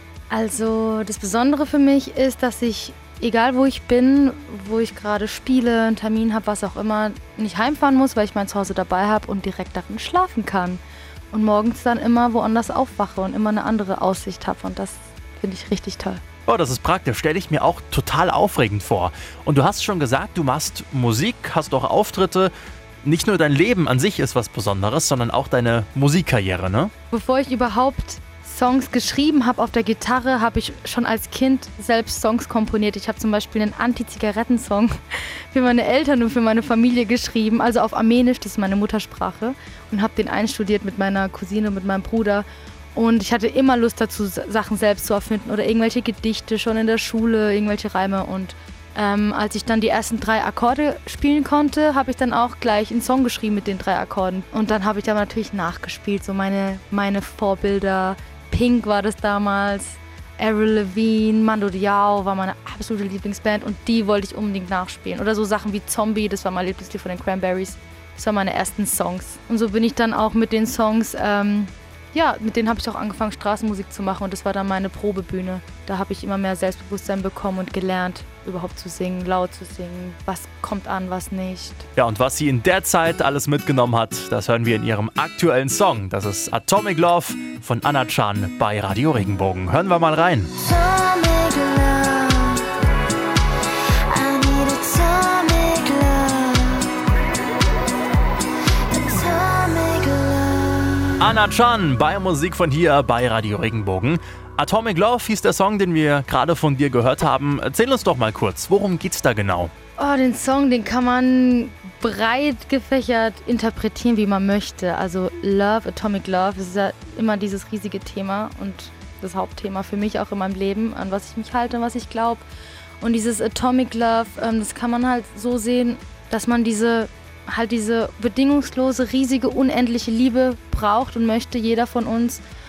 Also, das Besondere für mich ist, dass ich, egal wo ich bin, wo ich gerade spiele, einen Termin habe, was auch immer, nicht heimfahren muss, weil ich mein Zuhause dabei habe und direkt darin schlafen kann. Und morgens dann immer woanders aufwache und immer eine andere Aussicht habe. Und das Finde ich richtig toll. Oh, das ist praktisch. Stelle ich mir auch total aufregend vor. Und du hast schon gesagt, du machst Musik, hast auch Auftritte. Nicht nur dein Leben an sich ist was Besonderes, sondern auch deine Musikkarriere, ne? Bevor ich überhaupt Songs geschrieben habe auf der Gitarre, habe ich schon als Kind selbst Songs komponiert. Ich habe zum Beispiel einen Anti-Zigaretten-Song für meine Eltern und für meine Familie geschrieben, also auf Armenisch, das ist meine Muttersprache, und habe den einstudiert mit meiner Cousine und mit meinem Bruder. Und ich hatte immer Lust dazu, Sachen selbst zu erfinden oder irgendwelche Gedichte schon in der Schule, irgendwelche Reime. Und ähm, als ich dann die ersten drei Akkorde spielen konnte, habe ich dann auch gleich einen Song geschrieben mit den drei Akkorden. Und dann habe ich aber natürlich nachgespielt, so meine, meine Vorbilder. Pink war das damals, Avril Lavigne, Mando Diao war meine absolute Lieblingsband und die wollte ich unbedingt nachspielen. Oder so Sachen wie Zombie, das war mein Lieblingslied von den Cranberries. Das waren meine ersten Songs. Und so bin ich dann auch mit den Songs ähm, ja, mit denen habe ich auch angefangen, Straßenmusik zu machen und das war dann meine Probebühne. Da habe ich immer mehr Selbstbewusstsein bekommen und gelernt, überhaupt zu singen, laut zu singen, was kommt an, was nicht. Ja, und was sie in der Zeit alles mitgenommen hat, das hören wir in ihrem aktuellen Song. Das ist Atomic Love von Anna Chan bei Radio Regenbogen. Hören wir mal rein. Anna Chan bei Musik von hier bei Radio Regenbogen. Atomic Love hieß der Song, den wir gerade von dir gehört haben. Erzähl uns doch mal kurz, worum geht's da genau? Oh, den Song, den kann man breit gefächert interpretieren, wie man möchte. Also Love, Atomic Love, das ist ja immer dieses riesige Thema und das Hauptthema für mich auch in meinem Leben, an was ich mich halte, was ich glaube. Und dieses Atomic Love, ähm, das kann man halt so sehen, dass man diese halt diese bedingungslose, riesige, unendliche Liebe braucht und möchte jeder von uns